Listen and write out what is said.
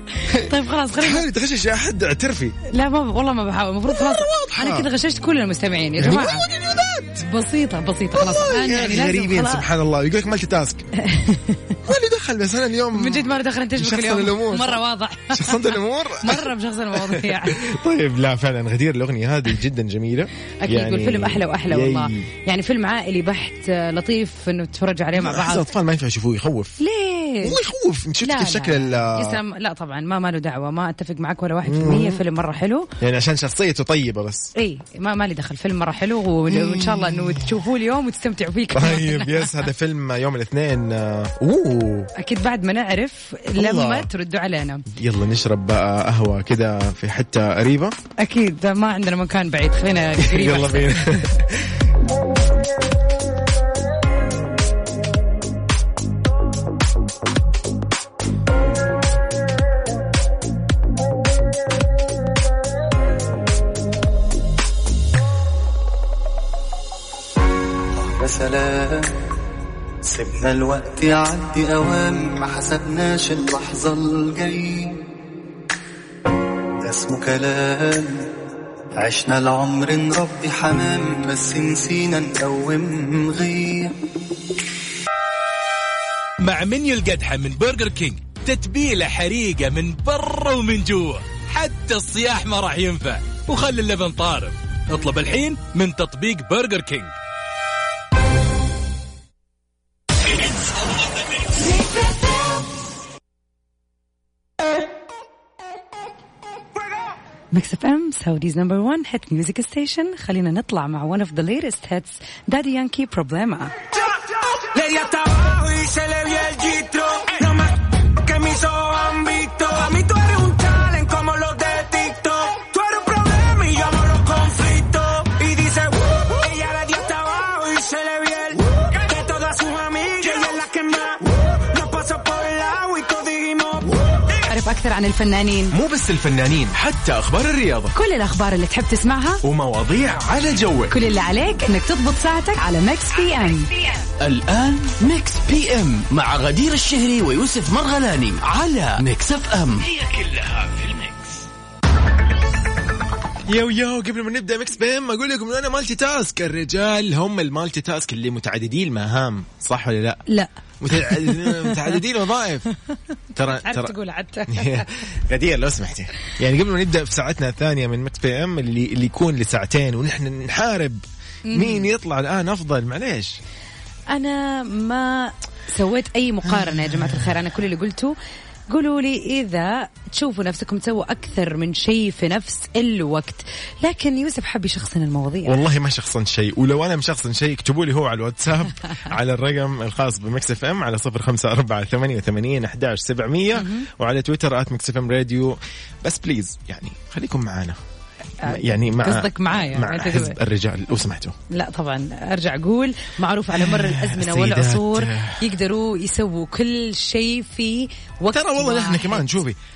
طيب خلاص خلينا حاولي تغشش احد اعترفي لا ما والله ما بحاول المفروض خلاص واضحة. انا كذا غششت كل المستمعين يا يعني جماعه والله كلمات. بسيطه بسيطه خلاص الان يا يعني أخي غريبين لازم خلاص سبحان الله يقول لك مالتي تاسك ما لي دخل بس انا اليوم من جد ما له دخل انت في شخصن اليوم الأمور. مره واضح شخصنت الامور مره مشخصن المواضيع طيب لا فعلا غدير الاغنيه هذه جدا جميله اكيد يعني والفيلم احلى واحلى ياي. والله يعني فيلم عائلي بحت آه، لطيف انه تتفرجوا عليه مع احس بعض الاطفال ما ينفع يشوفوه يخوف ليه والله يخوف انت شفت لا كيف شكل لا. ال- يسلم لا طبعا ما ما له دعوه ما اتفق معك ولا واحد في المية فيلم مره حلو يعني عشان شخصيته طيبه بس اي ما ما لي دخل فيلم مره حلو وان وإن شاء الله انه تشوفوه اليوم وتستمتعوا فيه كمان. طيب يس هذا فيلم يوم الاثنين آه، اوه اكيد بعد ما نعرف لما الله. تردوا علينا يلا نشرب بقى قهوه كده في حته قريبه اكيد ما عندنا مكان بعيد خلينا قريب يلا أحسن. بينا يا سلام سيبنا الوقت يعدي اوام ما حسبناش اللحظة الجاية ده اسمه كلام عشنا العمر نربي حمام بس نسينا نقوم غير مع منيو القدحة من برجر كينج تتبيلة حريقة من برا ومن جوا حتى الصياح ما راح ينفع وخلي اللبن طارد اطلب الحين من تطبيق برجر كينج ميكس اف ام سعوديز نمبر 1 هيت ميوزك ستيشن خلينا نطلع مع ون اوف ذا ليتست هيتس دادي يانكي بروبليما Le di hasta abajo y se le vio el gistro. No más que mis ojos han visto. A mí tú eres un talent como los de TikTok. Tú eres un problema y yo amo los conflictos. Y dice, "Uh, uh". ella le di hasta abajo y se le vio el de todas sus amigas. Ella es la que más nos pasó por el agua y todos dijimos, اعرف اكثر عن الفنانين مو بس الفنانين حتى أخبار الرياضة كل الاخبار اللي تحب تسمعها ومواضيع على جوك كل اللي عليك انك تضبط ساعتك على ميكس بي ام الآن ميكس بي ام مع غدير الشهري ويوسف مرغلاني على ميكس اف ام يو يو قبل ما نبدا مكس بيم اقول لكم إن انا مالتي تاسك الرجال هم المالتي تاسك اللي متعددي المهام صح ولا لا لا متع- متعددي الوظائف ترى عرفت ترى تقول عدت غدير لو سمحتي يعني قبل ما نبدا في ساعتنا الثانيه من مكس بي ام اللي اللي يكون لساعتين ونحن نحارب مين يطلع الان افضل معليش انا ما سويت اي مقارنه يا جماعه الخير انا كل اللي قلته قولوا لي اذا تشوفوا نفسكم تسووا اكثر من شيء في نفس الوقت لكن يوسف حب يشخصن المواضيع والله ما شخصا شيء ولو انا مشخصا شيء اكتبوا لي هو على الواتساب على الرقم الخاص بمكس اف ام على 05488 11700 وعلى تويتر ات مكس اف ام راديو بس بليز يعني خليكم معانا يعني مع آه، قصدك معايا، مع أنت حزب قصدك. الرجال لو سمحتوا لا طبعا ارجع اقول معروف على مر الازمنه السيدات. والعصور يقدروا يسووا كل شيء في وقت ترى والله احنا واحد. كمان شوفي